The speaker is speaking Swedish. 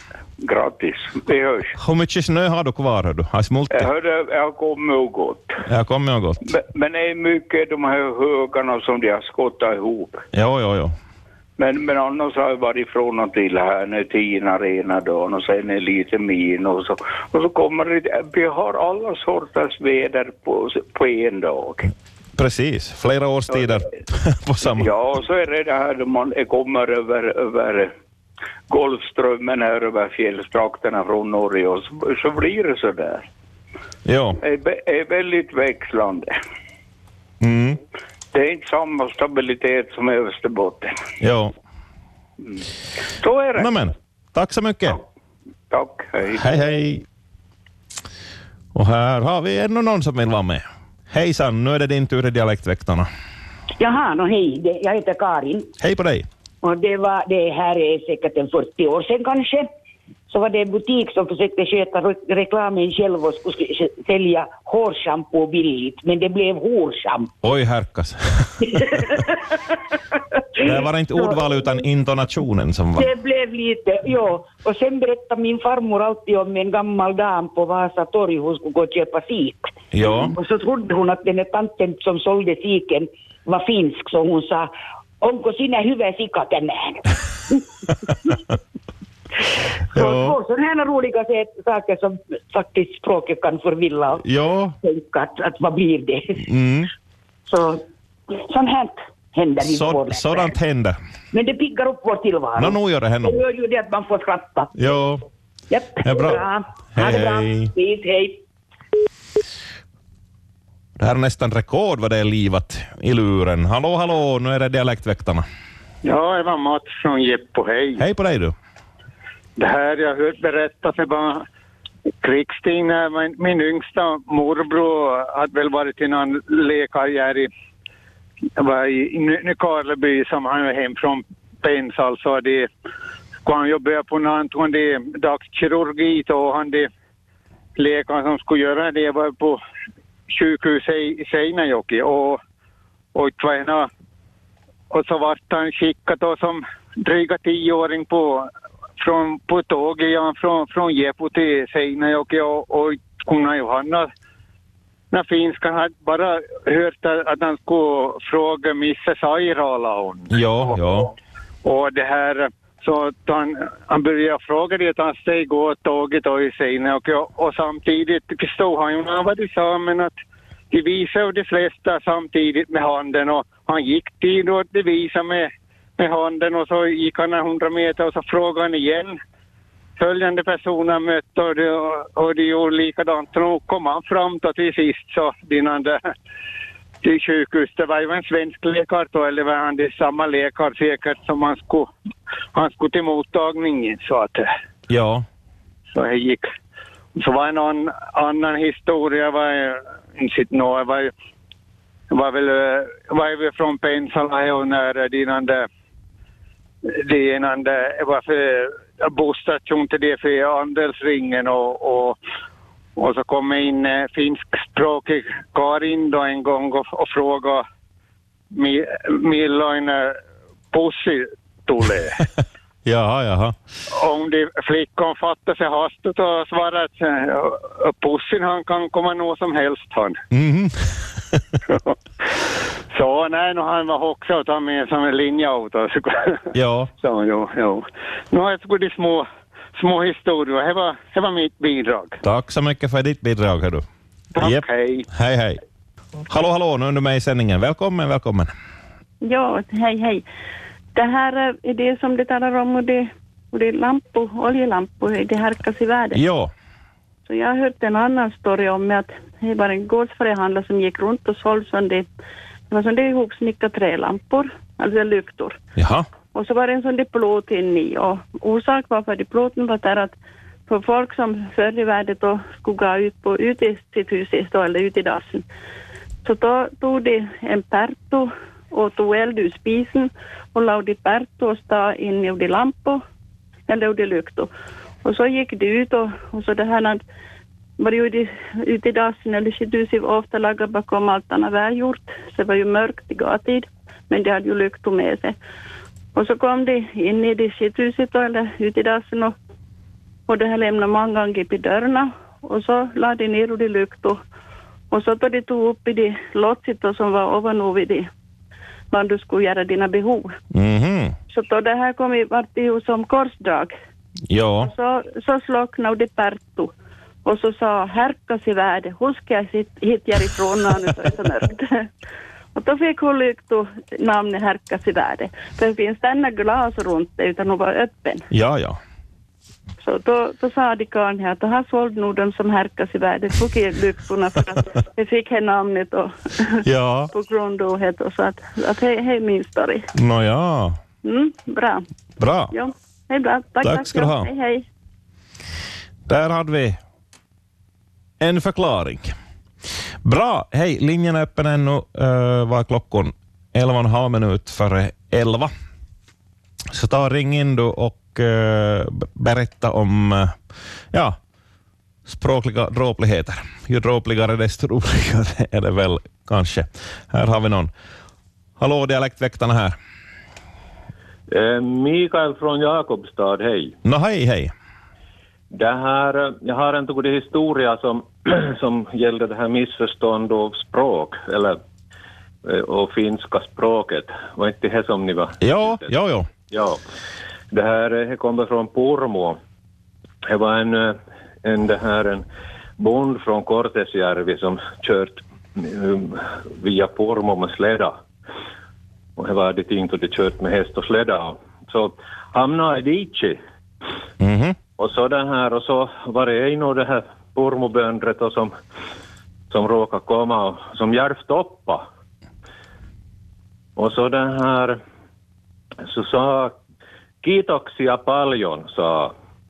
Grattis, vi hörs. Hur mycket snö har du kvar hör du? Har smoltit? Jag hörde, jag kommit och gått. Jag kommer och gått. Men, men det är mycket de här högarna som de har skottat ihop. Jo, jo, jo. Men, men annars har jag varit från och till här när Tina ena dagen och sen är lite min och så. Och så kommer det, vi har alla sorters väder på, på en dag. Precis. Flera årstider på samma... Ja, och så är det det här då man kommer över, över Golfströmmen här över fjällstrakterna från Norge och så, så blir det så där. Jo. Det är, är väldigt växlande. Mm. Det är inte samma stabilitet som i Österbotten. Jo. Så är det. Nämen, tack så mycket. Tack, hej. Hej, hej. Och här har vi ännu någon som vill vara med. Hejsan, nu är det din tur i Dialektväktarna. Jaha, no hej, det, jag heter Karin. Hej på dig. Och det, var, det här är säkert en 40 år sedan kanske. Så var det en butik som försökte sköta re- reklamen själv och skulle sk- sälja hårschampo billigt, men det blev hårschampo. Oj, härkas. det var inte ordval utan intonationen som var... Det blev lite, ja. Och sen berättade min farmor alltid om en gammal dam på Vasa torg, hon skulle gå och köpa sik. Ja. Och så trodde hon att den där tanten som sålde siken var finsk, så hon sa Onko sinä hyvä sika tänään? Så två sådana här roliga saker som faktiskt språket kan förvilla och Ja. tänka att, att vad blir det? Mm. Så sånt här händer i Så, vår sådant händer. Men det piggar upp vår tillvaro. Nå, nog gör det här Det gör ju det att man får skratta. Ja. Japp, Ja, bra. Ha Hej, det bra. hej. Vis, hej. Det här är nästan rekord vad det är livat i luren. Hallå, hallå, nu är det Dialektväktarna. Ja, det var Mats från Jeppo, hej. Hej på dig du. Det här jag hört berättas är bara krigstid när min, min yngsta morbror hade väl varit i någon lekkarriär i, var i, Nykarleby som han var hem från Pens alltså. Det, skulle han jobba på någon, tog det dagskirurgi och han det läkaren som skulle göra det var på sjukhuset i Seinäjoki och, och och så vart han skickad då som dryga tioåring på, från, på tåget ja, från, från Jeppo till Seinäjoki och, och kunna Johanna när finskan hade bara hört att han skulle fråga Misse Sairala hon. Ja, ja. Och det här, så han, han började fråga det att han steg åt tåget och i Seinäjoki och, och samtidigt förstod han ju vad de sa men att de visade de flesta samtidigt med handen och han gick dit och de visade med, med handen och så gick han en hundra meter och så frågade han igen följande personer mötte och de, och de gjorde likadant. Då kom han fram då till sist så innan det till sjukhus. Det var ju en svensk läkare då, eller var han det samma läkare säkert som han skulle, han skulle till mottagningen så att Ja. så det gick. Så var det någon annan historia, var inte nå, det var var väl, var ju från Pensala och när innan det, det ena där, var för bostadsstation till det för andelsringen och, och, och så kom in eh, finskspråkig Karin då en gång och, och frågade milloin pussi tulee. Jaha, jaha. Om de flickan fattar sig hastigt och svarar att eh, pussin han kan komma när som helst han. Mhm. Så nej, nu han var också att ha med som en linjeauto. Så, Ja. så jo, jo. Nu har jag skulle små, små historier. Det var, det var mitt bidrag. Tack så mycket för ditt bidrag. Hör du. Tack, Japp. hej. Hej, hej. Hallå, hallå, nu är du med i sändningen. Välkommen, välkommen. Ja, hej hej. Det här är det som det talar om och det, och det är lampor, oljelampor, det härkas i världen. Ja. Så jag har hört en annan story om att det var en gårdsförhandlare som gick runt och sålde sån det, det var sån där ihopsnickrade trälampor, alltså lyktor. Jaha. Och så var det en sån där plåt in i och orsak varför det plåten var där att för folk som förr i världen då skulle gå ut, på, ut i sitt hus då, eller ut i dassen, så då tog de en perto och tog eld ur spisen och lade de perto och stod in i de lampor, eller de lyktor. Och så gick de ut och, och så det här när var ju ute, ute i dassen eller skithuset ofta lagat bakom allt annat välgjort, så det var ju mörkt i gatid, men de hade ju lyktor med sig. Och så kom de in i det skithuset eller ut i dassen och, och det här lämnade många gånger på dörrarna och så lade de ner de lyktor och så tog de tog upp i det lotsit som var ovanför det, var du skulle göra dina behov. Mhm. Så då det här kom i, vart det ju som korsdrag. Ja. Så, så slocknade det Perttu och så sa härkas i världen, hur ska jag hit, hit härifrån när så är så mörkt? och då fick hon lykto namnet härkas i världen. För det finns denna glas runt det utan hon var öppen. Ja, ja. Så då, då sa de karln här att har sålt nog de som härkas i världen, lyktorna för att det fick he namnet och Ja. på grund av det och så att, att det är min story. Nåja. Mm, bra. Bra. Ja, är bra. Tack, Tack tack. ska du ha. Hej, hej. Där hade vi en förklaring. Bra. Hej, linjen är öppen ännu. Uh, var klockan 11,5 minut före 11. Så ta och ring in då och eh, b- berätta om eh, ja, språkliga dråpligheter. Ju dråpligare desto roligare är det väl kanske. Här har vi någon. Hallå, Dialektväktarna här. Eh, Mikael från Jakobstad, hej. Nå, hej, hej. Det här, eh, jag har en tagit historia som, som gällde det här missförstånd av språk, eller eh, och finska språket. Var inte det som ni var? Ja, ja, ja. Ja. Det här eh, det kommer från Pormo. Det var en, eh, en, det här, en bond från Kortesjärvi som kört um, via Pormo med släda. Och det var dit inte de kört med häst och släda. Så hamnade i diket. Mhm. Och så den här, och så var det en av det här Pormoböndret som, som råkade komma och som hjälpte uppa. Och så den här, så sa kiitoksia paljon, sa.